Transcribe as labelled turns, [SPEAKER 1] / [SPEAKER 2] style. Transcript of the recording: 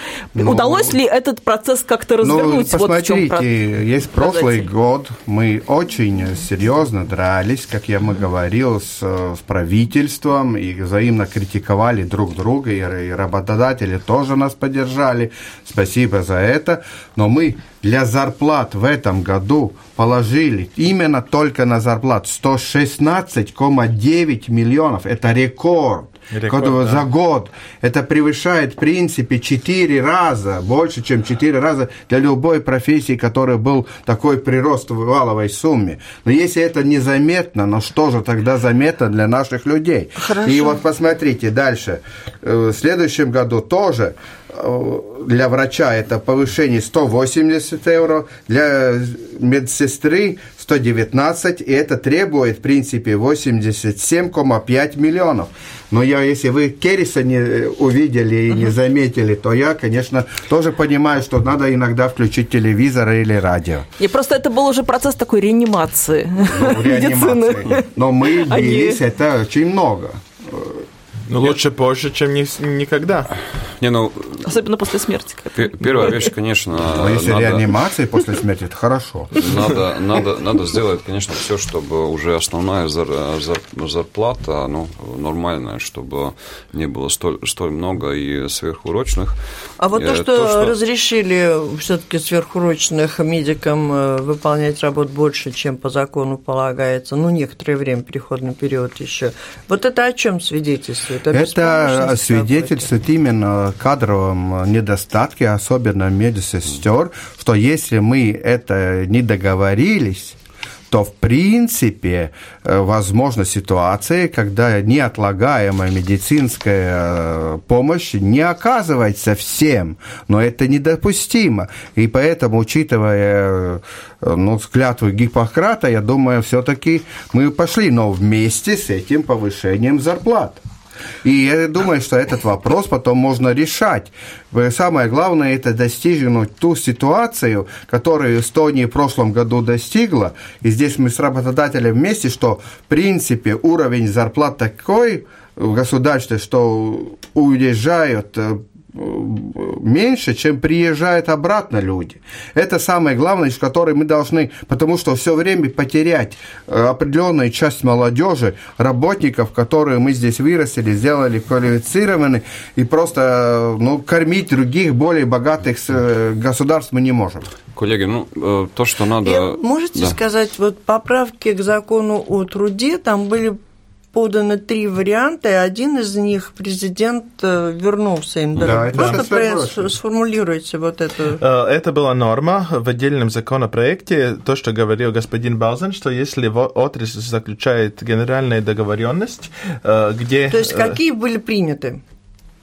[SPEAKER 1] Ну, Удалось ли этот процесс как-то ну, развернуть?
[SPEAKER 2] Ну, посмотрите, вот есть прошлый год, мы очень серьезно дрались, как я мы говорил, с, с правительством, и взаимно критиковали друг друга, и, и работодатели тоже нас поддержали. Спасибо за это. Но мы для зарплат в этом году положили именно только на зарплат 116,9 миллионов. Это рекорд. Рекорд, да. за год. Это превышает, в принципе, 4 раза, больше, чем 4 раза для любой профессии, которая был такой прирост в валовой сумме. Но если это незаметно, ну что же тогда заметно для наших людей? Хорошо. И вот посмотрите дальше. Э, в следующем году тоже для врача это повышение 180 евро, для медсестры 119, и это требует, в принципе, 87,5 миллионов. Но я, если вы Керриса не увидели и не заметили, то я, конечно, тоже понимаю, что надо иногда включить телевизор или радио.
[SPEAKER 1] И просто это был уже процесс такой реанимации.
[SPEAKER 2] Ну, реанимации. Но мы бились, это очень много.
[SPEAKER 3] Ну, лучше позже, чем ни, никогда.
[SPEAKER 1] Не, ну, Особенно после смерти.
[SPEAKER 4] Первая вещь, конечно...
[SPEAKER 2] Но если надо, реанимация после смерти, это хорошо.
[SPEAKER 4] Надо, надо, надо сделать, конечно, все, чтобы уже основная зар, зар, зарплата, ну, нормальная, чтобы не было столь, столь много и сверхурочных.
[SPEAKER 5] А вот то, э, что, то, что... разрешили все-таки сверхурочных медикам э, выполнять работу больше, чем по закону полагается, ну, некоторое время, переходный период еще, вот это о чем свидетельствует?
[SPEAKER 2] Это, свидетельствует именно кадровом недостатке, особенно медсестер, что если мы это не договорились, то в принципе э, возможна ситуация, когда неотлагаемая медицинская э, помощь не оказывается всем, но это недопустимо. И поэтому, учитывая э, ну, клятву Гиппократа, я думаю, все-таки мы пошли, но вместе с этим повышением зарплат. И я думаю, что этот вопрос потом можно решать. Самое главное – это достигнуть ту ситуацию, которую Эстония в прошлом году достигла. И здесь мы с работодателем вместе, что в принципе уровень зарплат такой в государстве, что уезжают э, меньше, чем приезжают обратно люди. Это самое главное, с которой мы должны, потому что все время потерять э, определенную часть молодежи, работников, которые мы здесь вырастили, сделали квалифицированы, и просто ну, кормить других более богатых э, государств мы не можем.
[SPEAKER 4] Коллеги, ну, э, то, что надо...
[SPEAKER 5] И можете да. сказать, вот поправки к закону о труде, там были поданы три варианта, и один из них президент э, вернулся им. Да, Просто про... сформулируйте вот это.
[SPEAKER 3] Э, это была норма в отдельном законопроекте, то, что говорил господин Балзен, что если отрасль заключает генеральную договоренность, э, где...
[SPEAKER 5] То есть какие были приняты?